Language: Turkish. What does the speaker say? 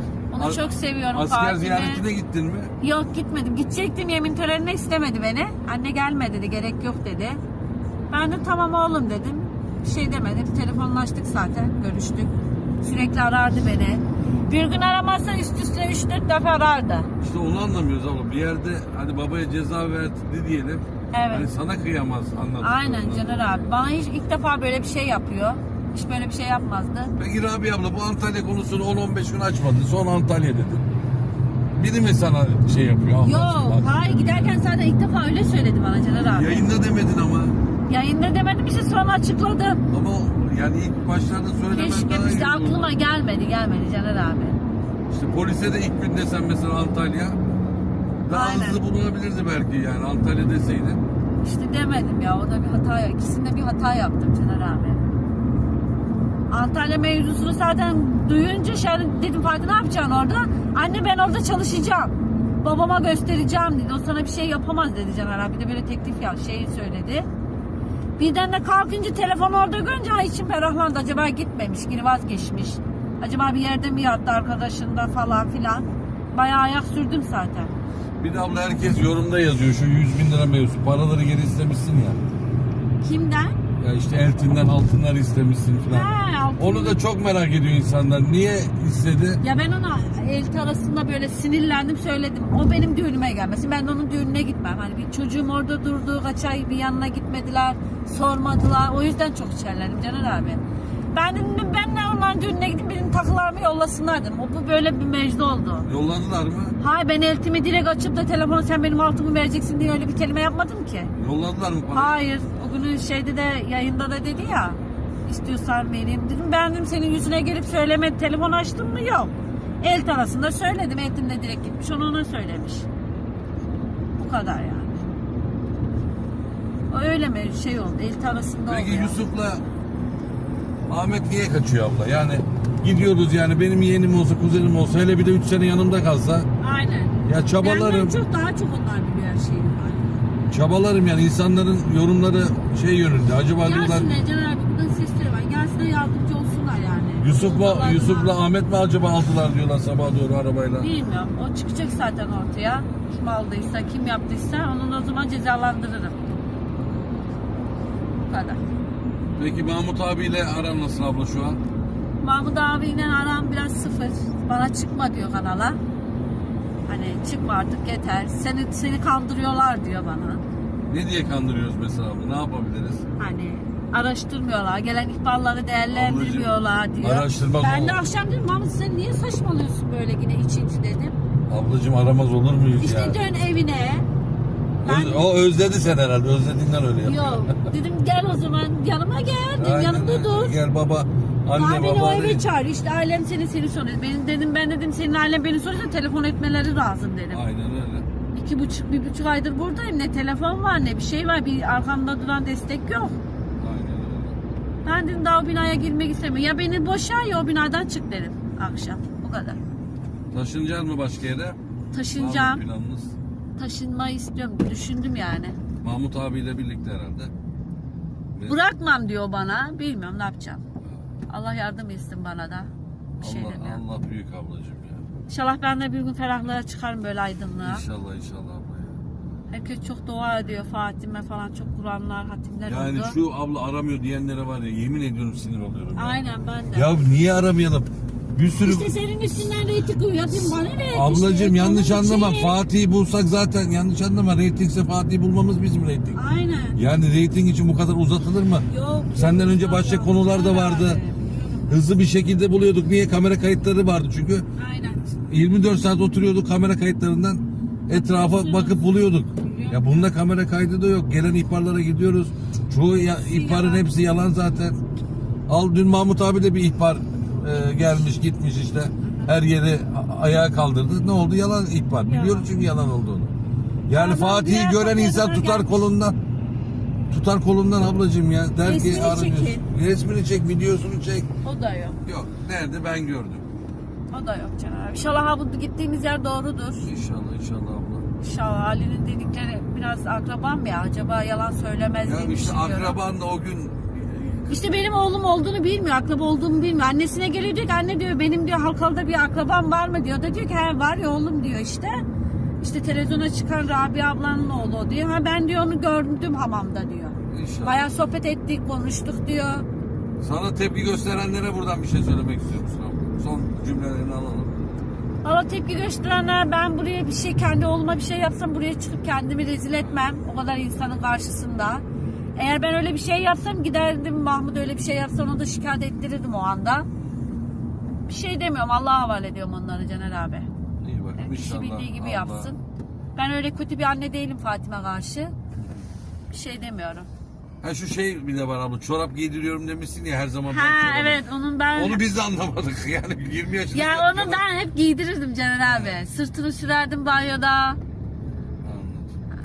Onu As- çok seviyorum Asker Fatih'e. ziyaretine gittin mi? Yok gitmedim. Gidecektim yemin törenine istemedi beni. Anne gelme dedi. Gerek yok dedi. Ben de tamam oğlum dedim. Bir şey demedim. Telefonlaştık zaten. Görüştük. Sürekli arardı beni. Bir gün aramazsa üst üste 3-4 defa arardı. İşte onu anlamıyoruz abla. Bir yerde hadi babaya ceza verdi diyelim. Evet. Hani sana kıyamaz anladım. Aynen Caner abi. Bana hiç ilk defa böyle bir şey yapıyor. Hiç böyle bir şey yapmazdı. Peki Rabia abla bu Antalya konusunu 10-15 gün açmadın. Son Antalya dedin. Biri mi sana şey yapıyor? Yok aşkına? hayır giderken zaten ilk defa öyle söyledi bana Caner abi. Yayında demedin ama. Yayında demedim işte sonra açıkladım. Ama yani ilk başlarda söylemen Keşke daha iyi işte olurdu. aklıma gelmedi gelmedi Caner abi. İşte polise de ilk gün desen mesela Antalya. Daha Aynen. hızlı bulunabilirdi belki yani Antalya deseydin. İşte demedim ya o da bir hata ikisinde bir hata yaptım Caner abi. Antalya mevzusunu zaten duyunca şey dedim Fatih ne yapacaksın orada? Anne ben orada çalışacağım. Babama göstereceğim dedi. O sana bir şey yapamaz dedi Caner abi. Bir de böyle teklif ya şeyi söyledi. Birden de kalkınca telefon orada görünce ha içim ferahlandı. Acaba gitmemiş, geri vazgeçmiş. Acaba bir yerde mi yattı arkadaşında falan filan. Bayağı ayak sürdüm zaten. Bir de abla herkes yorumda yazıyor şu 100 bin lira mevzusu. Paraları geri istemişsin ya. Kimden? Ya işte eltinden altınlar istemişsin falan. Ha, altın- Onu da çok merak ediyor insanlar. Niye istedi? Ya ben ona elti arasında böyle sinirlendim söyledim. O benim düğünüme gelmesin. Ben de onun düğününe gitmem. Hani bir çocuğum orada durdu. Kaç ay bir yanına gitmediler. Sormadılar. O yüzden çok içerledim Caner abi. Ben dedim ben de onların düğününe gidip benim takılarımı yollasınlar dedim. O bu böyle bir meclis oldu. Yolladılar mı? Hayır ben eltimi direkt açıp da telefonu sen benim altımı vereceksin diye öyle bir kelime yapmadım ki. Yolladılar mı parayı? Hayır. Günü şeyde de yayında da dedi ya. istiyorsan vereyim dedim. Ben dedim senin yüzüne gelip söyleme telefon açtın mı? Yok. El arasında söyledim. Eltim de direkt gitmiş. Onu ona söylemiş. Bu kadar yani. O öyle mi şey oldu? El arasında Peki oldu. Yusuf'la Ahmet niye kaçıyor abla? Yani gidiyoruz yani benim yeğenim olsa kuzenim olsa hele bir de 3 sene yanımda kalsa Aynen. ya çabalarım Benden çok daha çok onlar biliyor her şeyi. Çabalarım yani insanların yorumları şey yönünde acaba diyorlar Gelsinler Caner abi buradan sesleri var. Gelsinler yardımcı olsunlar yani. Yusuf'la Vallahi Yusuf'la Ahmet mi acaba aldılar diyorlar sabah doğru arabayla. Bilmiyorum. O çıkacak zaten ortaya. Kim aldıysa, kim yaptıysa onun o zaman cezalandırırım. Bu kadar. Peki Mahmut abiyle aran nasıl abla şu an? Mahmut abiyle aram biraz sıfır. Bana çıkma diyor kanala. Hani çıkma artık yeter. Seni seni kandırıyorlar diyor bana. Ne diye kandırıyoruz mesela abla? Ne yapabiliriz? Hani araştırmıyorlar. Gelen ihbarları değerlendirmiyorlar diyor. araştırmaz Ben de olur. akşam dedim Mahmut sen niye saçmalıyorsun böyle yine içinci dedim. Ablacığım aramaz olur muyuz İşte ya? dön evine. Öz- Ben- o özledi sen herhalde. Özlediğinden öyle yapıyor. Yok dedim gel o zaman yanıma gel. Dedim, Aynen yanımda öyle. dur. Gel baba. Anne beni o eve çağır. İşte ailem seni seni soruyor. Benim dedim ben dedim senin ailen beni soruyorsa telefon etmeleri lazım dedim. Aynen öyle. İki buçuk bir buçuk aydır buradayım. Ne telefon var ne bir şey var. Bir arkamda duran destek yok. Aynen öyle. Ben dedim daha o binaya girmek istemiyorum. Ya beni boşar ya o binadan çık dedim akşam. Bu kadar. Taşınacağız mı başka yere? Taşınacağım. Var mı planınız? Taşınmayı istiyorum. Düşündüm yani. Mahmut abiyle birlikte herhalde. Ve Bırakmam diyor bana. Bilmiyorum ne yapacağım. Allah yardım etsin bana da. Bir şey Allah, demiyorum. Allah büyük ablacığım ya. İnşallah ben de bir gün ferahlığa çıkarım böyle aydınlığa. İnşallah inşallah abla ya. Herkes çok dua ediyor. Fatime falan çok Kur'anlar, hatimler Yani oldu. şu abla aramıyor diyenlere var ya yemin ediyorum sinir oluyorum ya. Aynen ben de. Ya niye aramayalım? Bir sürü İşte senin üstünden reyting yapayım bana ne? Ablacığım İşte yanlış anlama. şeyi- Fatih'i bulsak zaten yanlış anlama. Reytingse Fatih'i bulmamız bizim reyting. Aynen. Yani reyting için bu kadar uzatılır mı? Yok. Senden önce başka konular da vardı. Hızlı bir şekilde buluyorduk. Niye? Kamera kayıtları vardı çünkü. Aynen. 24 saat oturuyorduk kamera kayıtlarından etrafa bakıp buluyorduk. Ya bunda kamera kaydı da yok. Gelen ihbarlara gidiyoruz. Çoğu ya, ihbarın hepsi yalan zaten. Al dün Mahmut abi de bir ihbar e, gelmiş gitmiş işte. Her yeri ayağa kaldırdı. Ne oldu? Yalan ihbar. Biliyoruz çünkü yalan olduğunu. Yani Fatih'i gören insan tutar kolundan. Tutar kolundan ablacığım ya. Der ki Resmini aranıyorsun. çekin. Resmini çek, videosunu çek. O da yok. Yok. Nerede ben gördüm. O da yok abi. İnşallah ha bu gittiğimiz yer doğrudur. İnşallah inşallah abla. İnşallah Ali'nin dedikleri biraz akrabam ya. Acaba yalan söylemez Ya diye işte düşünüyorum. akraban da o gün İşte benim oğlum olduğunu bilmiyor, akraba olduğumu bilmiyor. Annesine geliyor diyor ki anne diyor benim diyor Halkalı'da bir akrabam var mı diyor. Da diyor ki he var ya oğlum diyor işte. İşte televizyona çıkan Rabia ablanın oğlu o diyor. Ha ben diyor onu gördüm hamamda diyor. inşallah. Bayağı sohbet ettik, konuştuk diyor. Sana tepki gösterenlere buradan bir şey söylemek istiyor musun abla? Son cümlelerini alalım. Ama tepki gösterenler ben buraya bir şey kendi oğluma bir şey yapsam buraya çıkıp kendimi rezil etmem. O kadar insanın karşısında. Eğer ben öyle bir şey yapsam giderdim Mahmut öyle bir şey yapsa onu da şikayet ettirirdim o anda. Bir şey demiyorum Allah'a havale ediyorum onları Caner abi. Yani kişi inşallah. bildiği gibi Allah- yapsın. Ben öyle kötü bir anne değilim Fatime karşı. Bir şey demiyorum. Ha şu şey bir de var abla çorap giydiriyorum demişsin ya her zaman ben Ha çorabı- evet onun ben... Onu biz de anlamadık yani 20 yaşında. Ya onu ben hep giydirirdim Caner abi. Sırtını sürerdim banyoda. Anladım.